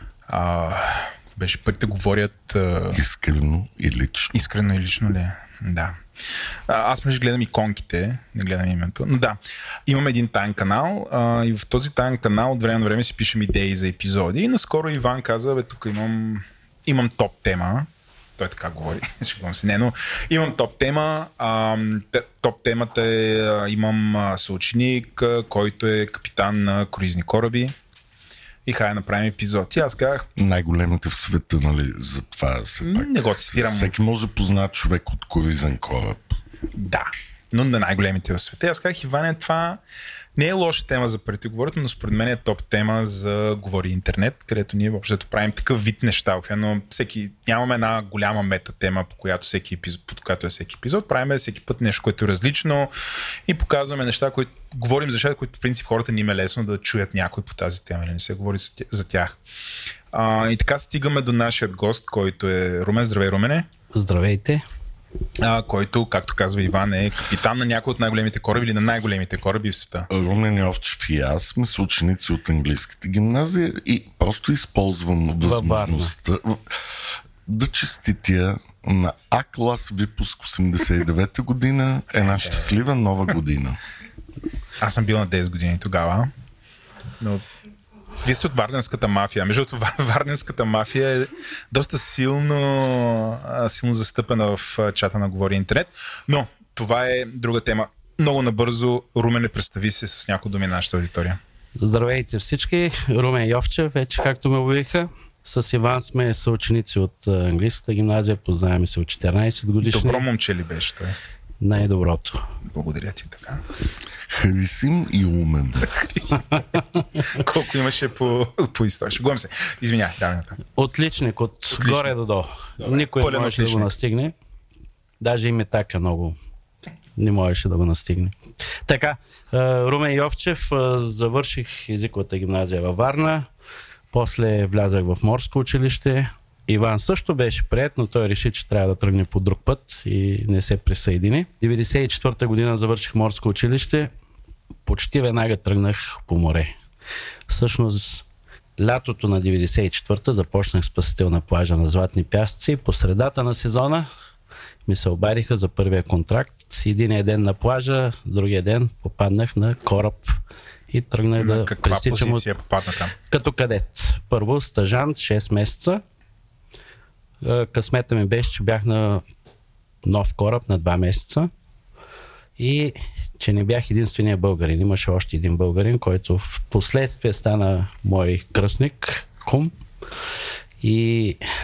А, беше първите говорят... А... Искрено и лично. Искрено и лично ли? Да. А, аз между гледам иконките, не гледам името. Но да, имаме един тайн канал а, и в този тайн канал от време на време си пишем идеи за епизоди. И наскоро Иван каза, бе, тук имам, имам топ тема, той така говори, шегувам се, не, но имам топ тема. А, топ темата е, имам съученик, който е капитан на круизни кораби и хай направим епизод. И аз казах... Най-големите в света, нали, за това се пак. Не го цитирам. Всеки може да познае човек от круизен кораб. Да, но на най-големите в света. Аз казах, Иване, това не е лоша тема за парите говорят, но според мен е топ тема за говори интернет, където ние въобще правим такъв вид неща. Но всеки, нямаме една голяма мета тема, по която, всеки епизод, по която е всеки епизод. Правим всеки път нещо, което е различно и показваме неща, които говорим за неща, които в принцип хората ни е лесно да чуят някой по тази тема, не се говори за тях. А, и така стигаме до нашия гост, който е Румен. Здравей, Румене. Здравейте а, който, както казва Иван, е капитан на някои от най-големите кораби или на най-големите кораби в света. Румен Йовчев и аз сме са ученици от английската гимназия и просто използвам възможността да честитя на А клас випуск 89-та година една щастлива нова година. Аз съм бил на 10 години тогава, но вие сте от Варненската мафия. Между другото, Варненската мафия е доста силно, силно застъпена в чата на Говори Интернет. Но това е друга тема. Много набързо, Румене, представи се с някои думи на нашата аудитория. Здравейте всички, Румен Йовчев, вече както ме обявиха. С Иван сме съученици от английската гимназия, познаваме се от 14 годишни. Добро момче ли беше той? Най-доброто. Благодаря ти така. Харисим и умен. Колко имаше по, по история. Шегувам се. Извинявай, давай натам. Отличник от горе до долу. Никой не можеше да го настигне. Даже и Метака много не можеше да го настигне. Така, Румен Йовчев, завърших езиковата гимназия във Варна, после влязах в морско училище. Иван също беше прият, но той реши, че трябва да тръгне по друг път и не се присъедини. 94-та година завърших морско училище. Почти веднага тръгнах по море. Всъщност, лятото на 94-та започнах спасител на плажа на Златни пясъци. По средата на сезона ми се обадиха за първия контракт. Единия ден на плажа, другия ден попаднах на кораб и тръгнах на да каква позиция от... попадна там? Като кадет. Първо стажант 6 месеца. Късмета ми беше, че бях на нов кораб на 2 месеца и че не бях единствения българин. Имаше още един българин, който в последствие стана мой кръстник, кум. И